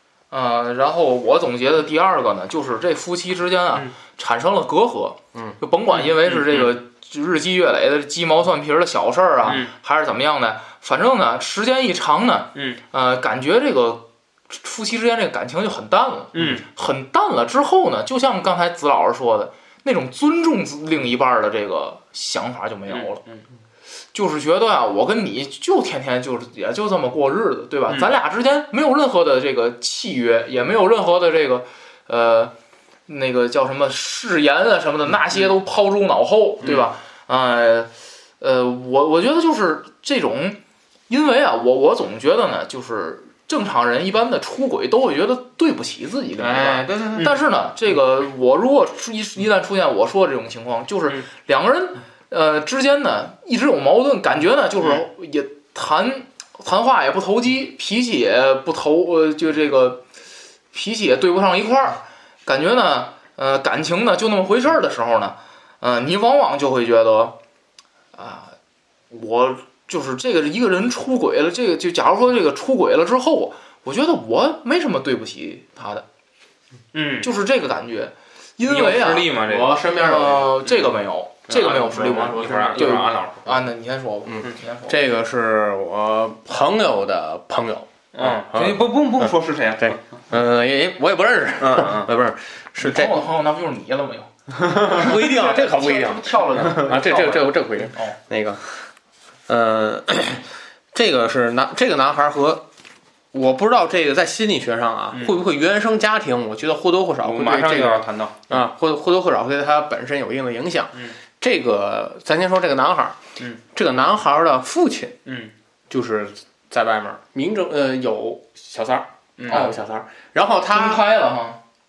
呃，然后我总结的第二个呢，就是这夫妻之间啊、嗯产生了隔阂，嗯，就甭管因为是这个日积月累的鸡毛蒜皮儿的小事儿啊，嗯还是怎么样的，反正呢，时间一长呢，嗯，呃，感觉这个夫妻之间这个感情就很淡了，嗯，很淡了之后呢，就像刚才子老师说的那种尊重另一半儿的这个想法就没有了。嗯，就是觉得啊，我跟你就天天就是也就这么过日子，对吧？嗯咱俩之间没有任何的这个契约，也没有任何的这个呃那个叫什么誓言啊什么嗯的，那些都抛诸脑后，对吧？呃呃，我我觉得就是这种，因为啊，我我总觉得呢，就是正常人一般的出轨都会觉得对不起自己另一半。哎，对对对，嗯但是呢，这个我如果出一一旦出现我说的这种情况，就是嗯两个人呃之间呢一直有矛盾，感觉呢就是也谈谈话也不投机，脾气也不投呃就这个脾气也对不上一块儿，感觉呢呃感情呢就那么回事儿的时候呢，呃你往往就会觉得啊、我就是这个一个人出轨了，这个就假如说这个出轨了之后，我觉得我没什么对不起他的。嗯，就是这个感觉，因你有为啊实，力吗？这个我身边有呃，这个没有，这个没有实力吗？我嗯一会儿一对会儿安老师，啊，那你先说吧，嗯你先说吧。这个是我朋友的朋友，嗯，嗯行不不不用说是谁啊，对嗯，也我也不认识，嗯嗯我也不认识，是这你朋友的朋友，那不就是你了吗？又不一定，啊这可不一定这跳了呢啊，这这这这 不一定哦。那个，呃，这个是男这个男孩和。我不知道这个在心理学上啊嗯，会不会原生家庭？我觉得或多或少我会马对上这就个要谈到，啊，或或多或少对他本身有一定的影响。嗯这个咱先说这个男孩儿，嗯，这个男孩儿的父亲嗯就是在外面儿明正呃有小三儿，嗯啊有小三儿，然后公他开了哈，